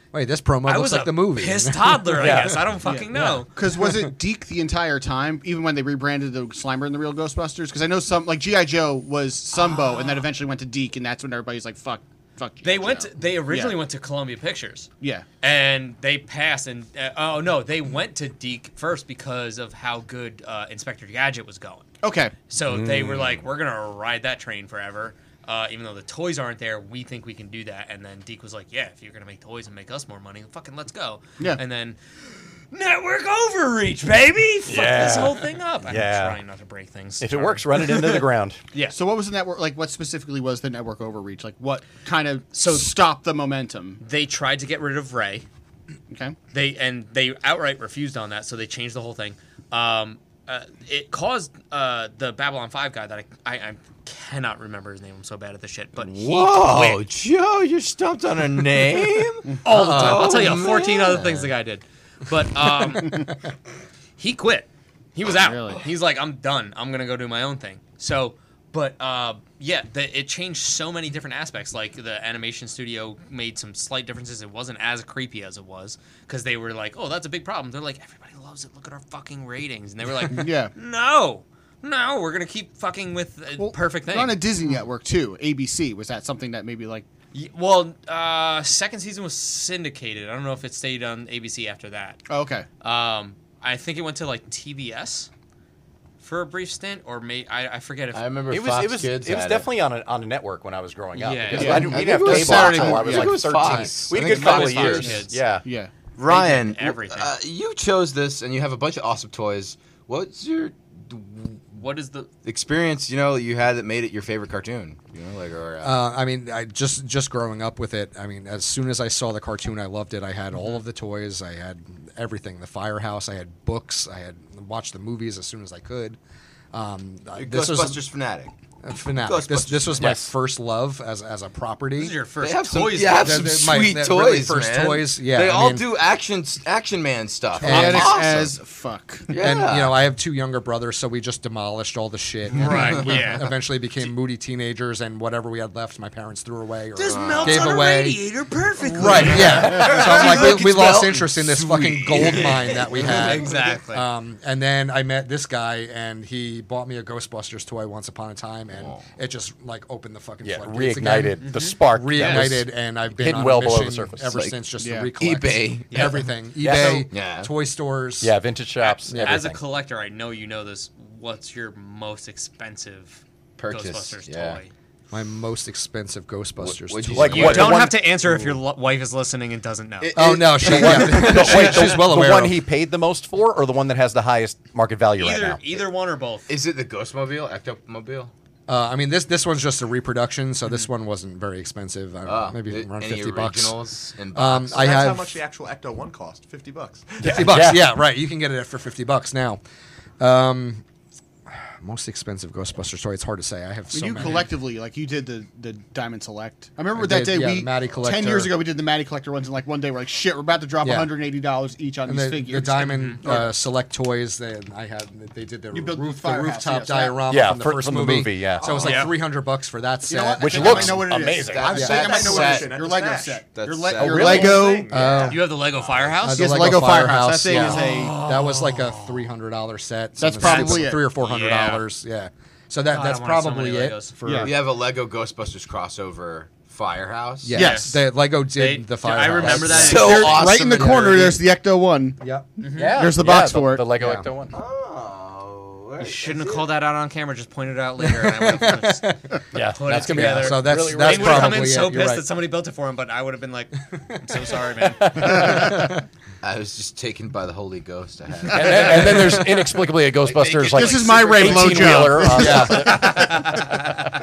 Wait, this promo I looks was like a the movie. pissed toddler. I guess I don't fucking know. Because was it Deke the entire time, even when they rebranded the Slimer and the Real Ghostbusters? Because I know some, like G.I. Joe was Sumbo, and then eventually went to Deke, and that's when everybody's like, fuck, fuck G.I. They went. Joe. To, they originally Yeah. went to Columbia Pictures. Yeah. and they passed and uh, oh no they went to deke first because of how good uh, inspector gadget was going Okay. so they were Mm. like we're gonna ride that train forever uh, even though the toys aren't there we think we can do that and then deke was like yeah if you're gonna make toys and make us more money fucking let's go Yeah. and then network overreach baby fuck this Yeah. whole thing up i'm Yeah. trying not to break things If it Sorry. works, run it into the ground. yeah So what was the network like? What specifically was the network overreach? Like what kind of So- stopped the momentum? they tried to get rid of ray Okay. they and they outright refused on that, so they changed the whole thing. Um, uh, it caused uh, the Babylon Five guy that I, I I cannot remember his name. I'm so bad at this shit, but he Whoa, quit Joe, you stumped on a name. Oh, all the time. I'll tell you 14 other things the guy did, but um, he quit. He was out. Really? He's like, I'm done. I'm gonna go do my own thing. So, but uh, yeah, the, it changed so many different aspects. Like the animation studio made some slight differences. It wasn't as creepy as it was because they were like, oh, that's a big problem. They're like, everybody loves it. Look at our fucking ratings, and they were like, Yeah. no. No, we're gonna keep fucking with uh, perfect thing. They're on a Disney network too. ABC was that something that maybe like Y- Well, uh, second season was syndicated. I don't know if it stayed on ABC after that. oh, okay. Uh, Um, I think it went to like TBS for a brief stint, or may I, I forget if I remember It was. Fox it was. Kids. It was had definitely on a, on a network when I was growing up. Yeah, because yeah. I didn't, I we think didn't have it was cable Saturday until I morning. was I think like it was 13. Fox. We I had think a it good was couple of Fox years. Kids. Yeah. Yeah. Ryan, everything. Uh, you chose this, and you have a bunch of awesome toys. What's your what is the experience you know that you had that made it your favorite cartoon? You know, like or uh, Uh, I mean, I just just growing up with it. I mean, as soon as I saw the cartoon, I loved it. I had all Mm-hmm. of the toys. I had everything. The firehouse. I had books. I had watched the movies as soon as I could. Um, I- this was Ghostbusters fanatic. a fanatic. This, Ghostbusters. this was my Yes. first love as, as a property. this is your first They have some, toys yeah, have though. some They're- they're my- sweet they're toys, really first man. toys, yeah, they I all mean- do action action man stuff. And- Fanatics awesome. as fuck. yeah. And you know, I have two younger brothers, so we just demolished all the shit. Right, yeah. Eventually became moody teenagers, and whatever we had left, my parents threw away or melts gave away. perfectly. Right, yeah. So I'm like, Look, we, we it's lost melting. interest in this fucking gold mine that we had. Exactly. Um, and then I met this guy, and he bought me a Ghostbusters toy once upon a time, and it just like opened the fucking Yeah, floodgates reignited again. mm-hmm. the spark. that was- Reignited, and I've been hidden on well a below the mission surface. ever Like, since just yeah. to recollect eBay. Yeah. everything, Yeah, eBay, so- Yeah. toy stores, Yeah, vintage shops. As a everything. collector, I know you know this. What's your most expensive Purchase, Ghostbusters yeah. toy? my most expensive Ghostbusters What'd toy. you Like You what, the don't one- have to answer if your lo- wife is listening and doesn't know. Oh no, she, yeah, No, she- wait, the, she's well the aware. one of. he paid the most for, or the one that has the highest market value right either now. either one or both. Is it the Ghostmobile? Ectomobile? Uh, I mean, this this one's just a reproduction, so this one wasn't very expensive. I don't know, Ah, maybe it- around any fifty bucks. originals in Um, box? I that's have how much the actual Ecto One cost. Fifty bucks. fifty bucks. Yeah. Yeah. right. You can get it for fifty bucks now. Um, most expensive Ghostbuster toy. It's hard to say. I have so you many. collectively, like you did the the Diamond Select. I remember I that day did, yeah, we Matty ten Collector. years ago we did the Matty Collector ones, and like one day we're like, shit, we're about to drop Yeah. one hundred and eighty dollars each on And these the, figures. the diamond uh, select toys that I had, they did the You built roof, the the firehouse, rooftop yes, that- diorama Yeah, from the for- first from the movie. movie, yeah. So it was like Yeah. three hundred bucks for that set. You know what? I Which think I might looks know what it is. amazing. I That's- think I might that's know what it set. is. Your Lego That's set. That's Your, le- set. your Oh, really? Lego. you have the Lego Firehouse. Uh, the Yes, Lego Lego Firehouse. Firehouse. That thing yeah. is a- that was like a three hundred dollar set. That's Something like probably it. three or four hundred dollars. Yeah. So that God, that's I wanted so probably many it. Legos. For Yeah. you have a Lego Ghostbusters crossover firehouse. yes, Yes. the Lego did They- the I fire. remember that. So There- awesome. right in the and corner, nerdy. there's the Ecto One. Yep. Yeah, There's the box yeah, for it. The Lego Mm-hmm. Yeah. Ecto one. Oh, You right. shouldn't have called that out on camera. Just point it out later. And I would have just, Yeah, Put that's it gonna be together. awesome. So that's Really, really that's they would have come probably in it. so You're pissed right. that somebody built it for him, but I would have been like, "I'm so sorry, man." I was just taken by the Holy Ghost. I had. And then, and then there's inexplicably a Ghostbusters like This is my Ray Blow wheeler. uh, uh, yeah.